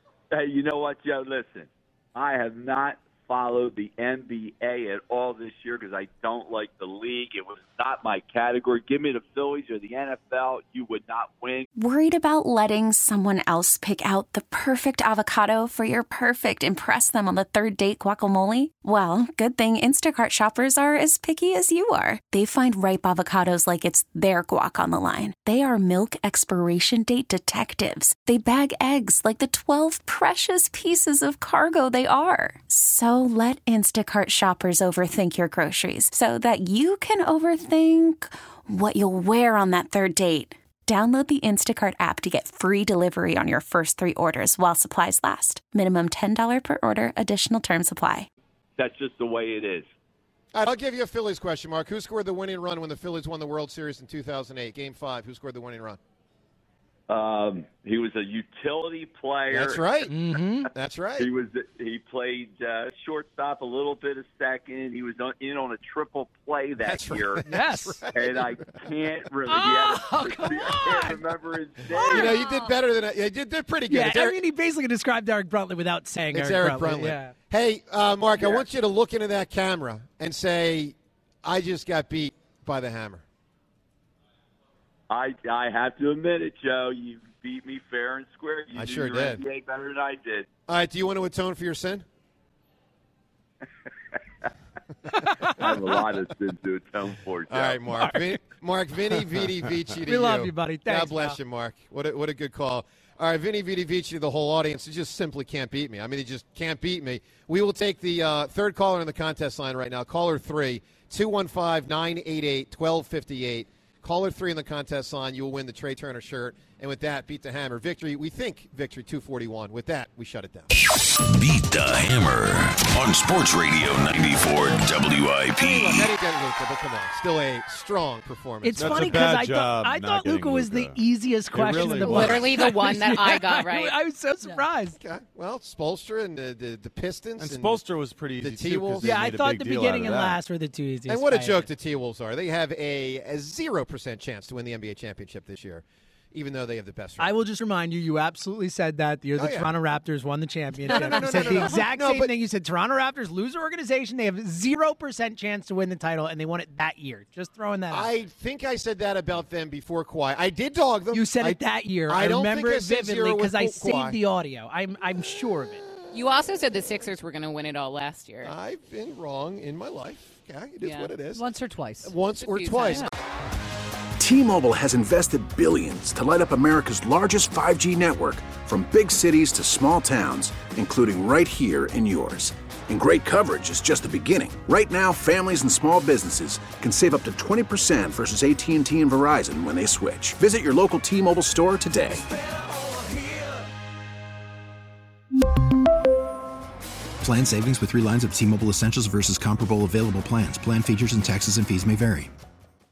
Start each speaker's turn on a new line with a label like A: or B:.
A: Hey, you know what, Joe? Listen, I have not followed the NBA at all this year because I don't like the league. It was not my category. Give me the Phillies or the NFL. You would not win.
B: Worried about letting someone else pick out the perfect avocado for your perfect impress them on the third date guacamole? Well, good thing Instacart shoppers are as picky as you are. They find ripe avocados like it's their guac on the line. They are milk expiration date detectives. They bag eggs like the 12 precious pieces of cargo they are. So let Instacart shoppers overthink your groceries so that you can overthink what you'll wear on that third date. Download the Instacart app to get free delivery on your first three orders while supplies last. Minimum $10 per order, additional term supply.
A: That's just the way it is.
C: All right, I'll give you a Phillies question, Mark. Who scored the winning run when the Phillies won the World Series in 2008? Game five. Who scored the winning run?
A: Um, he was a utility player.
C: That's right. That's
A: He
C: right.
A: was. He played uh, shortstop a little bit of second. He was on, in on a triple play that
C: That's right.
A: year.
D: Yes.
A: And I can't really.
D: Oh,
A: he had a-
D: come
A: I can't
D: on.
A: remember his name.
C: You know, you did better than I. You did, did pretty good.
D: Yeah,
C: it's
D: I
C: Eric,
D: mean, he basically described Eric Bruntley without saying
C: it's
D: Eric,
C: Eric Brunley.
D: Yeah.
C: Hey, uh, Mark, I want you to look into that camera and say, I just got beat by the hammer.
A: I I have to admit it, Joe. You beat me fair and square. You
C: I
A: knew
C: sure
A: your
C: did.
A: NBA better than I did.
C: All right, do you want to atone for your sin?
A: I have a lot of sins to atone for. Joe.
C: All right, Mark. Vin- Mark, Vinny, Vidi, Vici to
A: We love you, buddy. Thanks,
C: God bless
A: pal.
C: you, Mark. What a, what a good call. All right, Vinny, Vidi, Vici to the whole audience. They just simply can't beat me. I mean, they just can't beat me. We will take the uh, third caller in the contest line right now. Caller three, 215 988 1258. Caller three in the contest line. You will win the Trey Turner shirt. And with that, beat the hammer. Victory, we think victory 241. With that, we shut it down.
E: Beat the Hammer on Sports Radio 94
C: Well,
E: WIP.
C: Eddie didn't Luca, but come on. Still a strong performance.
D: It's funny because I thought I thought Luca was the easiest question
C: really
D: of the
C: was.
D: bunch.
C: Literally the one that I got right.
D: I was so surprised.
C: Okay. Well, Spolstra and the, the, the Pistons.
D: And
F: Spolstra was pretty
C: The
F: easy, too,
C: T Wolves.
F: 'cause they Yeah, I made a thought big the deal out beginning of and that.
D: last were the two easiest.
C: And what a
D: I-
C: joke the T Wolves are. They have a a 0% chance to win the NBA championship this year, even though they have the best record.
D: I will just remind you, you absolutely said that the year the
C: Oh, yeah.
D: Toronto Raptors won the championship.
C: No, no, no,
D: you said
C: no,
D: the
C: no, no.
D: exact
C: No,
D: same
C: but-
D: thing. You said Toronto Raptors loser organization. They have zero percent chance to win the title, and they won it that year. Just throwing that. out.
C: I think I said that about them before Kawhi. I did dog them.
D: You said
C: I-
D: it that year.
C: I, don't
D: remember
C: think
D: it vividly because I saved the audio. I'm I'm sure of it.
G: You also said the Sixers were going to win it all last year.
C: I've been wrong in my life. Okay, it is
G: Yeah.
C: Uh, what it is.
G: Once or twice.
C: Once
G: A
C: or
G: few
C: twice.
G: times.
H: T-Mobile has invested billions to light up America's largest 5G network from big cities to small towns, including right here in yours. And great coverage is just the beginning. Right now, families and small businesses can save up to 20% versus AT&T and Verizon when they switch. Visit your local T-Mobile store today.
I: Plan savings with three lines of T Mobile Essentials versus comparable available plans. Plan features and taxes and fees may vary.